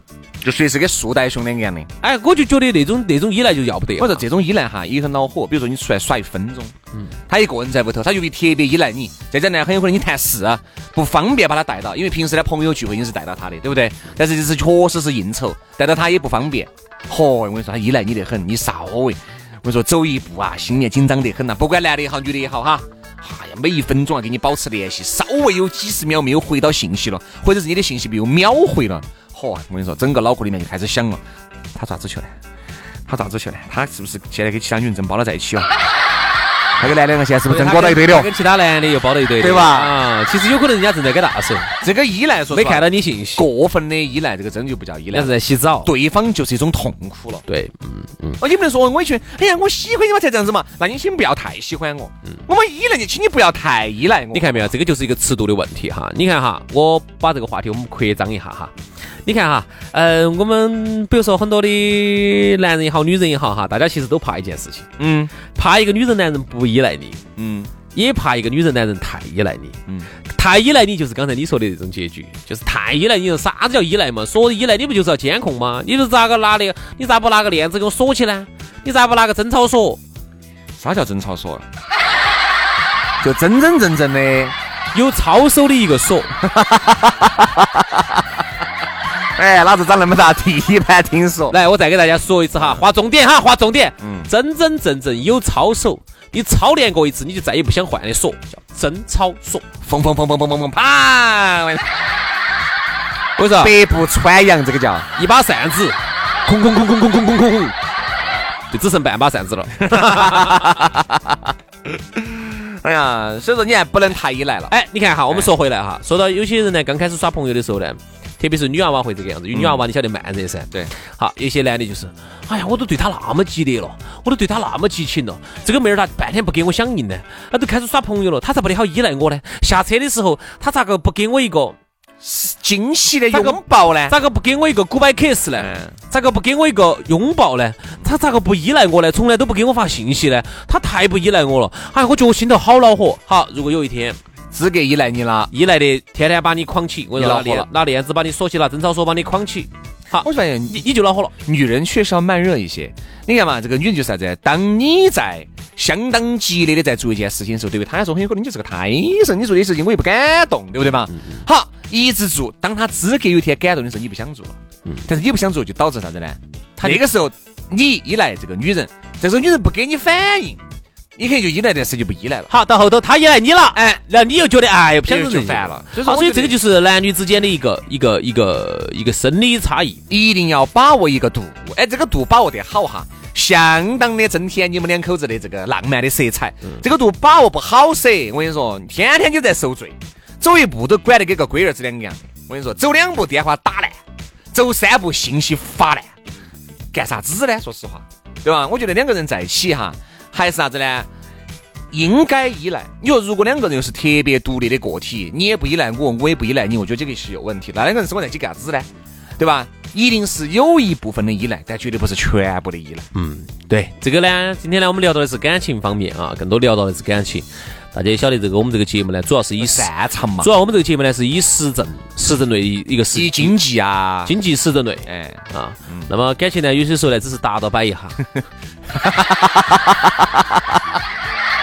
就随时跟树袋兄弟一样的。哎，我就觉得那种那种依赖就要不得。啊我说这种依赖哈也很恼火，比如说你出来耍一分钟，嗯，他一个人在屋头，他由于特别依赖你，再者呢，很有可能你谈事啊不方便把他带到，因为平时的朋友聚会你是带到他的，对不对？但是这次确实是应酬，带到他也不方便。嚯、我跟你说，他依赖你得很，你稍微，我跟你说走一步啊，心里面紧张得很呐、不管男的也好，女的也好哈。哎呀，每一分钟啊，跟你保持联系，稍微有几十秒没有回到信息了，或者是你的信息被又秒回了，嚯、我跟你说，整个脑壳里面就开始想了，他咋子去了？他咋子去了？他是不是现在跟其他女人正包了在一起哦？ 那个男的现在是不是正裹到一堆的他哦跟？其他男的又包到一堆的，对吧啊，其实有可能人家正在给大手，这个依赖说没看到到你信息，过分的依赖，这个真就不叫依人赖家是，在洗澡。对方就是一种痛苦了。对，嗯嗯，哦，你不能说我一群，哎呀，我喜欢你嘛才这样子嘛，那你先不要太喜欢我，我们依赖你，请嗯你不要太依赖我。你看没有，这个就是一个尺度的问题哈。你看哈，我把这个话题我们扩张一下哈。你看哈，嗯、我们比如说很多的男人也好，女人也好哈，大家其实都怕一件事情，嗯，怕一个女人男人不依赖你，嗯也怕一个女人男人太依赖你。嗯，太依赖你就是刚才你说的这种结局，就是太依赖你了。啥子叫依赖嘛？说依赖你不就是要监控吗？你是咋个拿的？你咋不拿个链子给我锁起呢？你咋不拿个针草锁？嗯啥叫争吵说？就真真正正的，有操守的一个锁，哎，老子长那么大第一盘听说。来，我再给大家说一次哈，划重点哈，划重点。嗯真真正正有操守，你操练过一次，你就再也不想换的锁，叫真操锁。砰砰砰砰砰砰砰，啪！我跟你说，百步穿杨，这个叫。一把扇子，空空空空空空空空空，就只剩半把扇子了。 哎呀，所以说你还不能太依赖了。哎，你看哈，我们说回来哈，哎说到有些人呢，刚开始耍朋友的时候呢，特别是女娃娃会这个样子，因为女娃娃你晓得慢热噻。嗯对。好，有些男的就是，哎呀，我都对她那么激烈了，我都对她那么激情了，这个妹儿她半天不给我响应呢，她都开始耍朋友了，她咋不得好依赖我呢？下车的时候，她咋个不给我一个惊喜的咋个拥抱呢？咋个不给我一个 goodbye kiss 呢？嗯咋个不给我一个拥抱呢？他咋个不依赖我呢？从来都不给我发信息呢？他太不依赖我了，哎，我觉得我心头好恼火。好，如果有一天资格依赖你了。依赖的天天把你框起，我就你恼拿火链了拿链子把你锁起，拿针草锁把你框起，好我，发现你你就恼火了。女人确实要慢热一些。你看嘛，这个女人就是啥子？当你在相当激烈的在做一件事情的时候，对于她来说，很有可能你就是个胎神，你做的事情我又不敢动，对不对嘛？嗯好，一直做。当她资格有一天感动的时候，你不想做了。但是你不想做，就导致啥子呢？嗯她就那个时候你依赖这个女人，这时候女人不给你反应，你可能就依赖但是就不依赖了。好，到后头他依赖你了，哎，然后你又觉得哎，不想就惹人就烦了所以好，说我所以觉得这个就是男女之间的一个一个一个一个生理差异。一定要把握一个度，哎，这个度把握得好哈，相当的增添你们两口子的这个浪漫的色彩。这个度把握不好噻，我跟你说，天天就在受罪，走一步都管得跟个龟儿子两样。我跟你说，走两步电话打烂，走三步信息发烂，干啥子呢？说实话，对吧？我觉得两个人在一起哈，还是啥子呢？应该依赖。你说，如果两个人又是特别独立的个体，你也不依赖我，我也不依赖你，我觉得这个是有问题的。那两个人生活在一起干啥子呢？对吧？一定是有一部分的依赖，但绝对不是全部的依赖。嗯，对，这个呢，今天呢，我们聊到的是感情方面啊，更多聊到的是感情。大家也晓得这个我们这个节目呢，主要是以你擅长嘛主？要我们这个节目呢是以时政时政类一个以事经济啊，经济时政类哎，啊。那么感情呢，有些时候呢只是搭到摆一下，